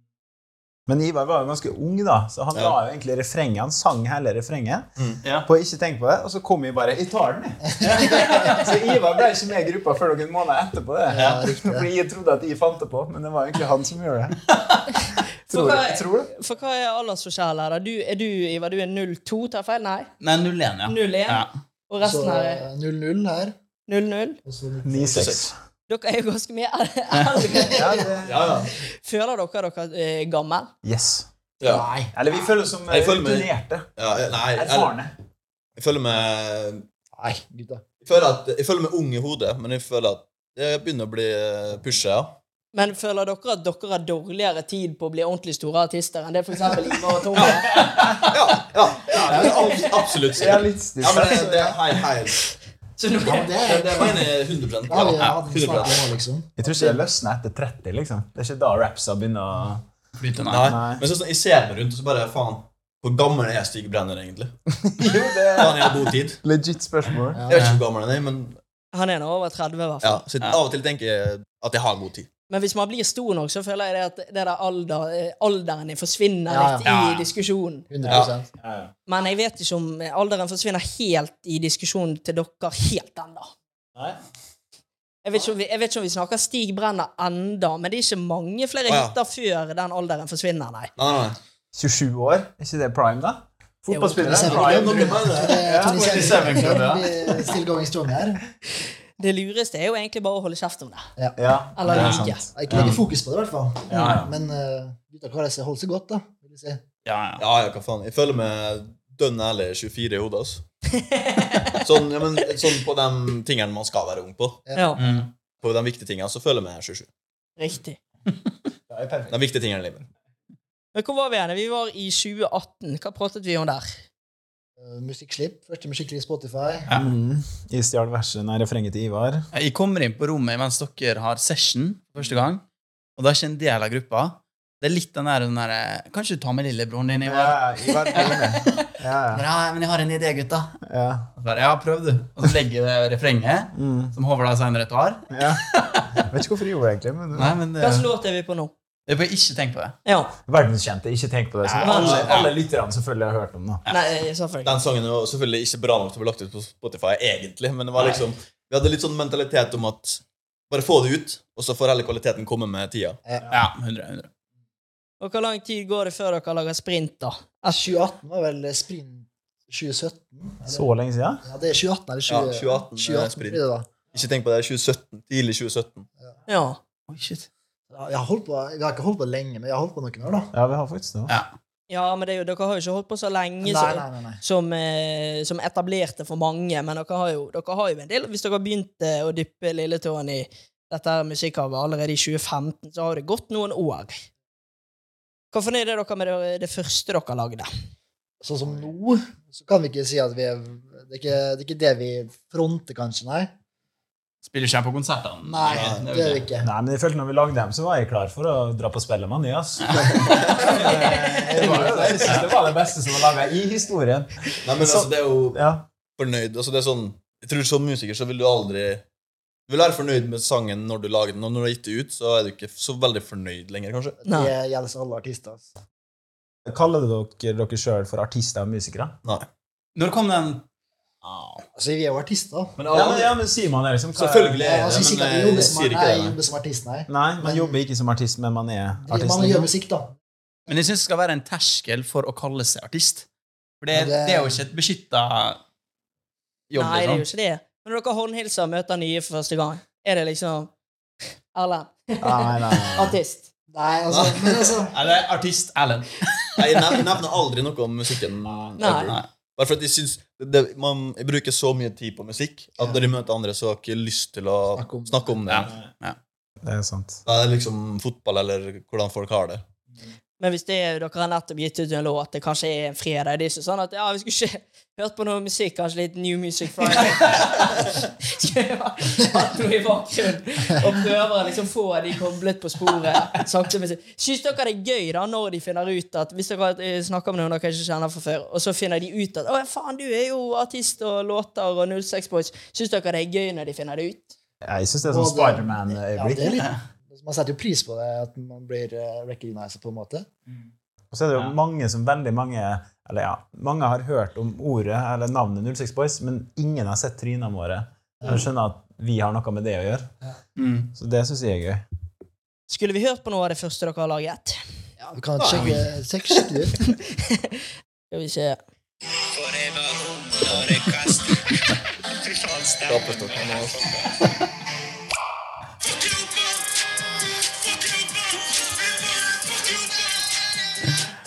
Men Ivar var jo ganske ung, da, så han Ja. Mm, la jo egentlig refrenget. Han sang hele refrenget. Ja. på ikke tenk på det, og så kom jeg bare Jeg tar den, jeg. så Ivar ble ikke med i gruppa før noen måneder etterpå. det. Ja, riktig. Fordi jeg trodde at jeg fant det på, men det var egentlig han som gjorde det. For Tror, hva, tror du? for hva er aldersforskjellen her? da? Du, er du, Ivar, du er 02, tar jeg feil? Nei. Nei, 01, ja. 01. Ja. Og Så resten her er 0-0 her. 00. Og så 9-6. Dere er jo ganske mye eldre. Ja, det- Ja, ja. Føler dere dere eh, gammel? yes. ja. Nei. Eller vi føler oss som eh, Jeg føler meg- rutinerte. ja jeg- nei, jeg, Erfarne. jeg føler med Nei, gutta. Jeg føler, at, jeg føler meg ung i hodet, men jeg føler at jeg begynner å bli pusha. Ja. Men føler dere at dere har dårligere tid på å bli ordentlig store artister enn det for eksempel Ivar og Tommy? er? Ja, ja, ja, det er abs absolutt. Realistisk. Ja, men det, det er hei, hei. Så nå, Ja, men det Det, det mener jeg 100 da har vi Ja, hatt en snakk 100 om det, liksom. Jeg tror ikke det løsner etter 30, liksom. Det er ikke da rapsa begynner å Flytende. Nei, Nei. men så, sånn, jeg ser meg rundt, og så bare faen Hvor gammel er Stig Brenner, egentlig? Jo, det er Han er god tid. legit spørsmål. Jeg vet ikke hvor gammel han er, men han er nå over 30, i hvert Altså, ja, fall. så av og til tenker jeg at jeg har god tid. Men hvis man blir stor nok, så føler jeg det at det der alder, eh, alderen din forsvinner Ja, ja. litt i diskusjonen. 100 Men jeg vet ikke om eh, alderen forsvinner helt i diskusjonen til dere helt ennå. Nei. Jeg vet, ikke om vi, jeg vet ikke om vi snakker Stig Brenner enda, men det er ikke mange flere Å, ja. hytter før den alderen forsvinner, nei. Nei, nei, nei. 27 år, er ikke det prime, da? Fotballspillere. Jo, prime. det er Ja, 27 27 Club, ja. vi- Still going strong her. Det lureste er jo egentlig bare å holde kjeft om det. Ja, Eller det er lyge. sant. Ikke legge fokus på det, i hvert fall. Ja, ja. Men eh, gutta klarer seg holder seg godt, da. Vil jeg si. Ja, ja. Ja, ja, hva faen. Jeg føler meg dønn ærlig 24 i hodet, altså. Sånn, ja, men, sånn på de tingene man skal være ung på. Ja, Mm. På de viktige tingene så føler jeg meg 27. riktig. Det er perfekt. De viktige tingene i livet. Men hvor var vi igjen? Vi var i 2018. Hva pratet vi om der? Eh, Musikkslipp. Første musikklipp Spotify. Mm. I stjal verset nei, refrenget til Ivar. Jeg kommer inn på rommet mens dere har session for første gang, og da er ikke en del av gruppa. Det er litt den der, den der Kanskje du tar med lillebroren din, Ivar? Ja, Ivar blir med. ja, ja. Ja, men jeg har en idé, gutta. ja. Og så bare, ja, prøv, du. Og så legger jeg det refrenget, Mm. som Håvard har senere et år. ja. Vet ikke hvorfor jeg gjorde det, egentlig. Men Nei, men det, Hvilken låt er vi på nå? jeg bør ikke tenke på det. Ja. Verdenskjente. Ikke tenk på det. Som Ja. alle, alle lytterne selvfølgelig har hørt om. Da. Nei, eh, selvfølgelig. Den sangen var selvfølgelig ikke bra nok til å bli lagt ut på Spotify, egentlig, men det var liksom Vi hadde litt sånn mentalitet om at bare få det ut, og så får heller kvaliteten komme med tida. Ja, 100, 100. Og hvor lang tid går det før dere lager sprint, da? 2018 Eh, var vel sprint 2017? eller? Så lenge siden? Ja, det er 2018 eller 20, Ja, 2018 er 2018, sprint. blir det da. Ikke tenk på det, 2017, tidlig 2017. Ja. Oi, shit. Ja, Jeg har, holdt på, jeg har ikke holdt på lenge, men jeg har holdt på noen år, da. Ja, vi har faktisk det. Ja, men det er jo, dere har jo ikke holdt på så lenge Nei, så, nei, nei, nei. Som, eh, som etablerte for mange, men dere har, jo, dere har jo en del Hvis dere begynte å dyppe lilletåen i dette her musikkhavet allerede i 2015, så har det gått noen år. Hva fornøyd er dere med det, det første dere lagde? Sånn som nå, så kan vi ikke si at vi er Det er ikke det, er ikke det vi fronter, kanskje, nei. Spiller ikke jeg på konsertene? Nei, det det er gjør vi jeg ikke. ikke. Nei, men jeg følte når vi lagde dem, så var jeg klar for å dra på Spellemann. Ja, ass. Det Det var var jo jo det. det. Jeg synes det var det beste som var laga i historien. Nei, men altså, det er jo Ja. fornøyd altså, det er sånn, Jeg tror som musiker så vil du aldri Du vil være fornøyd med sangen når du lager den, og når du har gitt det ut, så er du ikke så veldig fornøyd lenger, kanskje. Nei. Det gjelder alle artister. Altså. Kaller dere dere sjøl for artister og musikere? Når kom den altså, vi er jo artister. Men, Ja, men, ja, men sier man det, liksom? Hva- Selvfølgelig er Ja, altså, det ikke eh, at vi men eh, jeg jobber som, sier ikke nei, det. nei. jobber som artist, nei. Nei, man jobber ikke som artist, men man er artist. liksom. Man gjør musikk, da. Men jeg syns det skal være en terskel for å kalle seg artist. For det, Ja, det- det er jo ikke et beskytta jobb. Nei, det er jo liksom. ikke det. Når dere håndhilser og møter nye for første gang, er det liksom Erlend, Nei, nei, nei. artist. Nei, altså, men altså Nei, det er artist Erlend. Nei, Jeg nevner, nevner aldri noe om musikken. Nei. ever. Bare for at jeg synes det, det, man, Jeg bruker så mye tid på musikk at når jeg møter andre, så har jeg ikke lyst til å Snakke om det. snakke om det. Det er sant. Da er det liksom fotball eller hvordan folk har det. Men hvis det er, dere har nettopp gitt ut en låt, det kanskje er en fredag det er ikke sånn at ja, vi skulle ikke hørt på noe musikk, kanskje litt New Music Friday. Skulle ha hatt noe i bakgrunnen og prøver å liksom få de koblet på sporet. sakte, men sikkert. Syns dere det er gøy da når de finner ut at Hvis dere eh, snakker med noen dere ikke kjenner fra før, og så finner de ut at 'Å, faen, du er jo artist og låter og 06 Boys', syns dere det er gøy når de finner det ut? Jeg syns det er sånn ja, det er Spiderman-øyeblikk. litt, Man setter jo pris på det, at man blir eh, recognized på en måte. Og så er det jo mange som veldig mange Eller ja, mange har hørt om ordet eller navnet 06 Boys, men ingen har sett trynene våre. Jeg skjønner at vi har noe med det å gjøre. Mm. Så det syns jeg er gøy. Skulle vi hørt på noe av det første dere har laget? Ja, vi kan sjekke, sjekke skikkelig ut. Skal vi se